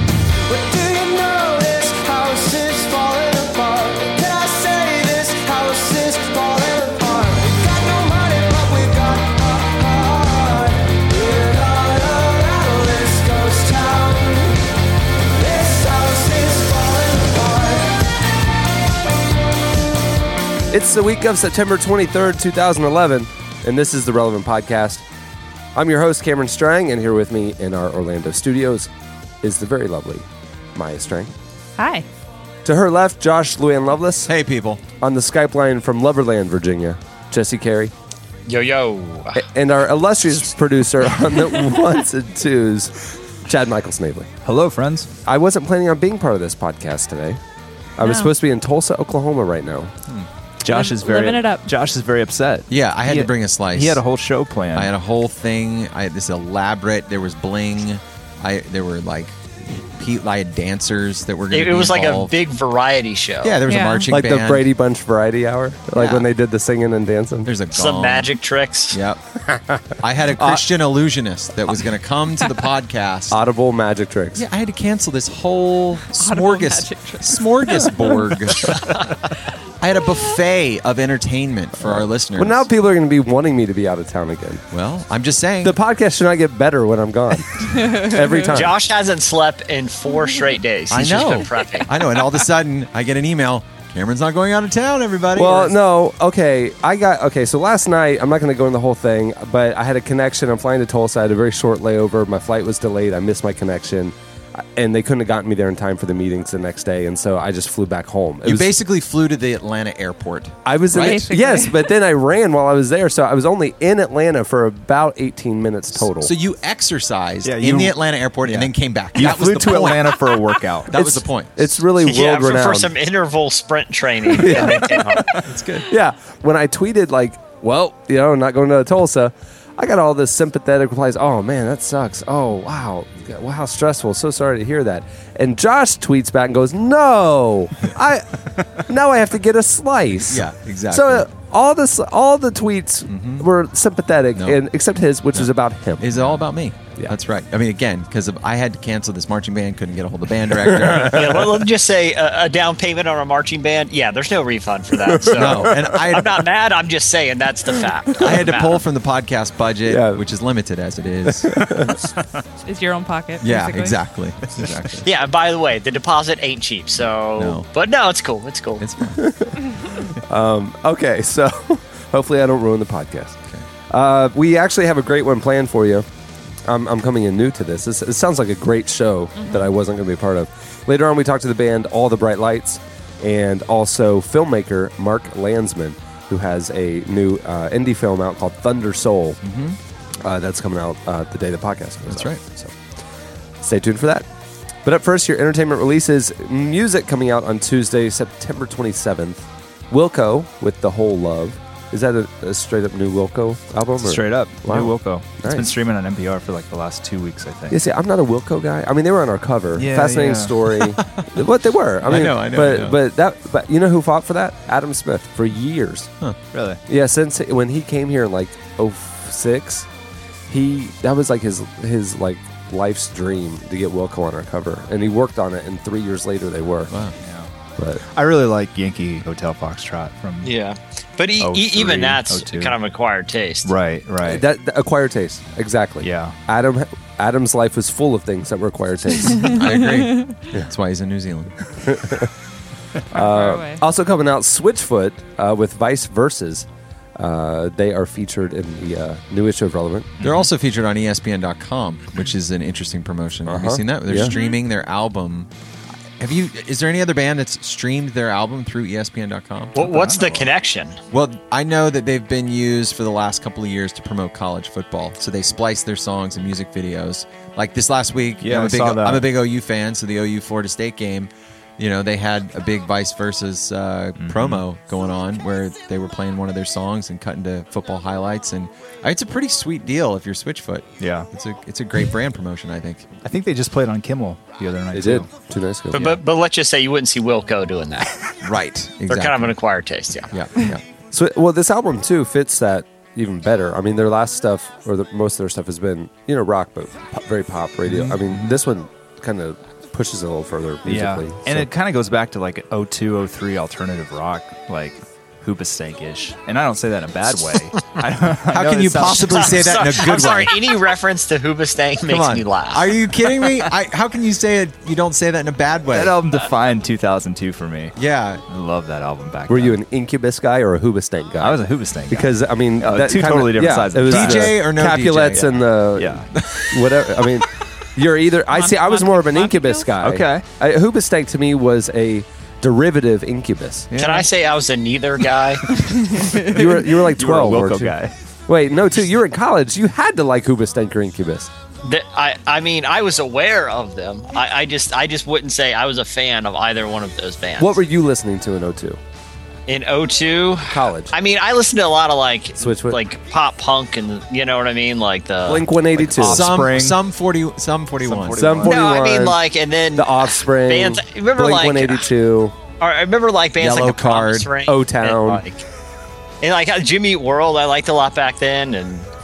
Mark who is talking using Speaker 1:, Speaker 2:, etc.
Speaker 1: But do you know this house is falling apart? Can I say this house is falling apart? We got no money, but we got a heart. We're not around this ghost town. This house is falling apart.
Speaker 2: It's the week of September 23rd, 2011, and this is the Relevant Podcast. I'm your host, Cameron Strang, and here with me in our Orlando studios is the very lovely Maya Strang.
Speaker 3: Hi.
Speaker 2: To her left, Josh Luann Lovelace.
Speaker 4: Hey, people.
Speaker 2: On the Skype line from Loverland, Virginia, Jesse Carey.
Speaker 5: Yo yo.
Speaker 2: A- And our illustrious producer on the ones and twos, Chad Michael Snavely.
Speaker 4: Hello, friends.
Speaker 2: I wasn't planning on being part of this podcast today. I was
Speaker 3: No.
Speaker 2: supposed to be in Tulsa, Oklahoma right now.
Speaker 4: Hmm.
Speaker 6: Josh is
Speaker 3: Liv-
Speaker 6: very
Speaker 3: living it up.
Speaker 6: Josh is very upset.
Speaker 4: Yeah, I had
Speaker 6: He-
Speaker 4: to bring a slice.
Speaker 6: He had a whole show planned.
Speaker 4: I had a whole thing. I had this elaborate. There was bling. I there were like, pe- I had dancers that were. Gonna
Speaker 5: It,
Speaker 4: be
Speaker 5: it was like a
Speaker 4: involved.
Speaker 5: big variety show.
Speaker 4: Yeah, there was
Speaker 3: Yeah.
Speaker 4: a marching
Speaker 2: like
Speaker 4: band.
Speaker 2: the Brady Bunch variety hour, like
Speaker 4: Yeah.
Speaker 2: when they did the singing and dancing.
Speaker 4: There's a
Speaker 5: Some
Speaker 4: gong.
Speaker 5: magic tricks.
Speaker 4: Yep. I had
Speaker 6: Uh,
Speaker 4: a Christian illusionist that was going to come to the podcast.
Speaker 2: audible magic tricks.
Speaker 4: yeah, I had to cancel this whole smorgas-
Speaker 3: magic trick.
Speaker 4: smorgasbord. I had a buffet of entertainment for our listeners.
Speaker 2: Well, now people are going to be wanting me to be out of town again.
Speaker 4: Well, I'm just saying.
Speaker 2: The podcast should not get better when I'm gone. Every time.
Speaker 5: Josh hasn't slept in four straight days.
Speaker 4: I
Speaker 5: He's
Speaker 4: know.
Speaker 5: Just been prepping.
Speaker 4: I know. And all of a sudden, I get an email. Cameron's not going out of town, everybody.
Speaker 2: Well,
Speaker 4: Or-
Speaker 2: no. Okay, I got okay. So last night, I'm not going to go in the whole thing, but I had a connection. I'm flying to Tulsa. I had a very short layover. My flight was delayed. I missed my connection, and they couldn't have gotten me there in time for the meetings the next day. And so I just flew back home. It
Speaker 4: You
Speaker 2: was-
Speaker 4: basically flew to the Atlanta airport.
Speaker 2: I was in
Speaker 3: Basically.
Speaker 2: yes, but then I ran while I was there, so I was only in Atlanta for about 18 minutes total.
Speaker 4: So you exercised
Speaker 6: Yeah, you-
Speaker 4: in the Atlanta airport and then came back.
Speaker 6: you
Speaker 4: that
Speaker 6: flew
Speaker 4: was
Speaker 6: to
Speaker 4: the point.
Speaker 6: Atlanta for a workout.
Speaker 4: That was the point.
Speaker 2: It's really world
Speaker 5: yeah, for,
Speaker 2: renowned.
Speaker 5: for some interval sprint training. And then came home.
Speaker 2: yeah, when I tweeted like, "Well, you know, not going to Tulsa," I got all this sympathetic replies. Oh man, that sucks. Oh wow, wow, how stressful. So sorry to hear that. And Josh tweets back and goes, "No, I now I have to get a slice."
Speaker 4: Yeah, exactly. Mm-hmm.
Speaker 2: So uh, all this, all the tweets were sympathetic,
Speaker 4: No.
Speaker 2: and except his, which was about him.
Speaker 4: Is it all about me?
Speaker 2: Yeah.
Speaker 4: That's right. I mean, again, because I had to cancel this marching band, couldn't get a hold of the band director.
Speaker 5: yeah, well, let me just say uh, a, a down payment on a marching band. Yeah, there's no refund for that. So
Speaker 4: no, and I,
Speaker 5: I'm not mad. I'm just saying that's the fact.
Speaker 4: I had to pull from the podcast budget,
Speaker 2: Yeah.
Speaker 4: which is limited as it is.
Speaker 3: It's your own pocket.
Speaker 4: yeah,
Speaker 3: basically.
Speaker 4: exactly. Exactly.
Speaker 5: Yeah. and By the way, the deposit ain't cheap. So,
Speaker 4: No.
Speaker 5: but no, it's cool. It's cool.
Speaker 4: It's fine.
Speaker 2: Um, Okay, so hopefully I don't ruin the podcast. Uh, we actually have a great one planned for you. I'm, I'm coming in new to this. this. It sounds like a great show that I wasn't going to be a part of. Later on, we talked to the band All the Bright Lights and also filmmaker Mark Landsman, who has a new uh, indie film out called Thunder Soul. Uh, that's coming out uh, the day the podcast goes
Speaker 4: That's
Speaker 2: out.
Speaker 4: right.
Speaker 2: So stay tuned for that. But up first, your entertainment releases music coming out on Tuesday, September 27th. Wilco with The Whole Love. Is that a, a straight up new Wilco album? or-
Speaker 6: Straight up.
Speaker 2: Wow.
Speaker 6: New Wilco. It's been
Speaker 2: Nice.
Speaker 6: streaming on NPR for like the last two weeks, I think.
Speaker 2: Yeah, see, I'm not a Wilco guy. I mean, they were on our cover.
Speaker 6: Yeah,
Speaker 2: Fascinating
Speaker 6: yeah.
Speaker 2: story. what they were. I mean,
Speaker 4: know, I know,
Speaker 2: But
Speaker 4: I know.
Speaker 2: but that but you know who fought for that? Adam Smith for years.
Speaker 6: Really?
Speaker 2: Yeah, since when he came here in like '06, he that was like his his like life's dream to get Wilco on our cover, and he worked on it. And three years later, they were.
Speaker 4: Wow.
Speaker 6: Yeah.
Speaker 2: But
Speaker 6: I really like Yankee Hotel Foxtrot from.
Speaker 5: Yeah, but e-
Speaker 6: Oh,
Speaker 5: e- even
Speaker 6: three,
Speaker 5: that's
Speaker 6: oh, two.
Speaker 5: kind of an acquired taste.
Speaker 6: Right, right.
Speaker 2: that, that acquired taste exactly.
Speaker 6: Yeah.
Speaker 2: Adam Adam's life was full of things that were acquired taste.
Speaker 4: I agree. That's why he's in New Zealand.
Speaker 3: Far away.
Speaker 2: Uh, also coming out, Switchfoot uh, with Vice Versus. Uh, they are featured in the uh, new issue of Relevant.
Speaker 4: They're also featured on E ESPN.com, which is an interesting promotion. Have you
Speaker 2: Uh-huh.
Speaker 4: seen that? They're
Speaker 2: Yeah.
Speaker 4: streaming their album. Have you? Is there any other band that's streamed their album through E ESPN.com?
Speaker 5: What, what's
Speaker 2: Oh.
Speaker 5: the connection?
Speaker 4: Well, I know that they've been used for the last couple of years to promote college football. So they splice their songs and music videos. Like this last week,
Speaker 6: Yeah,
Speaker 4: I'm,
Speaker 6: I
Speaker 4: a big,
Speaker 6: saw that.
Speaker 4: I'm a big OU fan, so the OU Florida State game, you know, they had a big vice versus uh,
Speaker 6: Mm-hmm.
Speaker 4: promo going on where they were playing one of their songs and cutting to football highlights. And uh, it's a pretty sweet deal if you're Switchfoot.
Speaker 6: Yeah.
Speaker 4: It's a it's a great brand promotion, I think.
Speaker 6: I think they just played on Kimmel the other night.
Speaker 2: They
Speaker 6: too.
Speaker 2: did two nights ago.
Speaker 5: But, but but let's just say you wouldn't see Wilco doing that.
Speaker 4: Right. Exactly.
Speaker 5: They're kind of an acquired taste. Yeah.
Speaker 4: yeah, yeah.
Speaker 2: So, well, this album too fits that even better. I mean, their last stuff or the, most of their stuff has been you know rock, but pop, very pop radio.
Speaker 4: Mm-hmm.
Speaker 2: I mean, this one kind of pushes it a little further musically.
Speaker 6: And
Speaker 2: so-
Speaker 6: it kind of goes back to like 02, 03 alternative rock, like hoobastank ish. And I don't say that in a bad way. I,
Speaker 4: How can you possibly say that in a good
Speaker 5: I'm sorry.
Speaker 4: way?
Speaker 5: Any reference to Hoobastank
Speaker 4: Come
Speaker 5: makes
Speaker 4: on.
Speaker 5: me laugh.
Speaker 4: Are you kidding me? I, how can you say it? You don't say that in a bad way.
Speaker 6: That album defined 2002 for me.
Speaker 4: Yeah.
Speaker 6: I love that album back
Speaker 2: Were
Speaker 6: then.
Speaker 2: you an Incubus guy or a Hoobastank guy?
Speaker 6: I was a hoobastank. guy.
Speaker 2: because I mean
Speaker 6: Oh,
Speaker 2: that
Speaker 6: two
Speaker 2: kinda-
Speaker 6: totally different
Speaker 2: yeah,
Speaker 6: sides
Speaker 2: It
Speaker 6: of
Speaker 2: was
Speaker 6: the-
Speaker 4: DJ
Speaker 2: the
Speaker 4: or no DJ?
Speaker 2: Capulets
Speaker 4: Yeah.
Speaker 2: and the
Speaker 6: Yeah.
Speaker 2: whatever. I mean, you're either. I
Speaker 3: Mon-
Speaker 2: see. I was more of an
Speaker 3: Monte
Speaker 2: Incubus guy.
Speaker 3: Monte
Speaker 6: Python?
Speaker 2: I, Hoobastank to me was a derivative Incubus.
Speaker 5: Can I say I was a neither guy?
Speaker 2: You were you were like
Speaker 6: you were a
Speaker 2: twelve.
Speaker 6: Wilco
Speaker 2: weren't you?
Speaker 6: guy.
Speaker 2: Wait, no, too. You were in college. You had to like Hoobastank or Incubus.
Speaker 5: That- I, I mean, I was aware of them. I, I just, I just wouldn't say I was a fan of either one of those bands.
Speaker 2: What were you listening to in 02?
Speaker 5: in 02?
Speaker 2: College.
Speaker 5: I mean, I listened to a lot of like,
Speaker 2: Switchfoot.
Speaker 5: like pop punk, and you know what I mean, like the
Speaker 2: Blink 182.
Speaker 6: Uh, like
Speaker 2: some,
Speaker 6: Off-
Speaker 4: Some,
Speaker 6: Offspring.
Speaker 4: some 40, some 41.
Speaker 2: some 41.
Speaker 5: No, I mean like, and then
Speaker 2: The Offspring.
Speaker 5: Bands- remember,
Speaker 2: Blink
Speaker 5: like,
Speaker 2: 182.
Speaker 5: Or I remember like bands
Speaker 4: Yellow
Speaker 5: like the Promise
Speaker 4: Card,
Speaker 5: Ring,
Speaker 2: O-Town.
Speaker 5: and like, and like uh, Jimmy Eat World. I liked a lot back then, and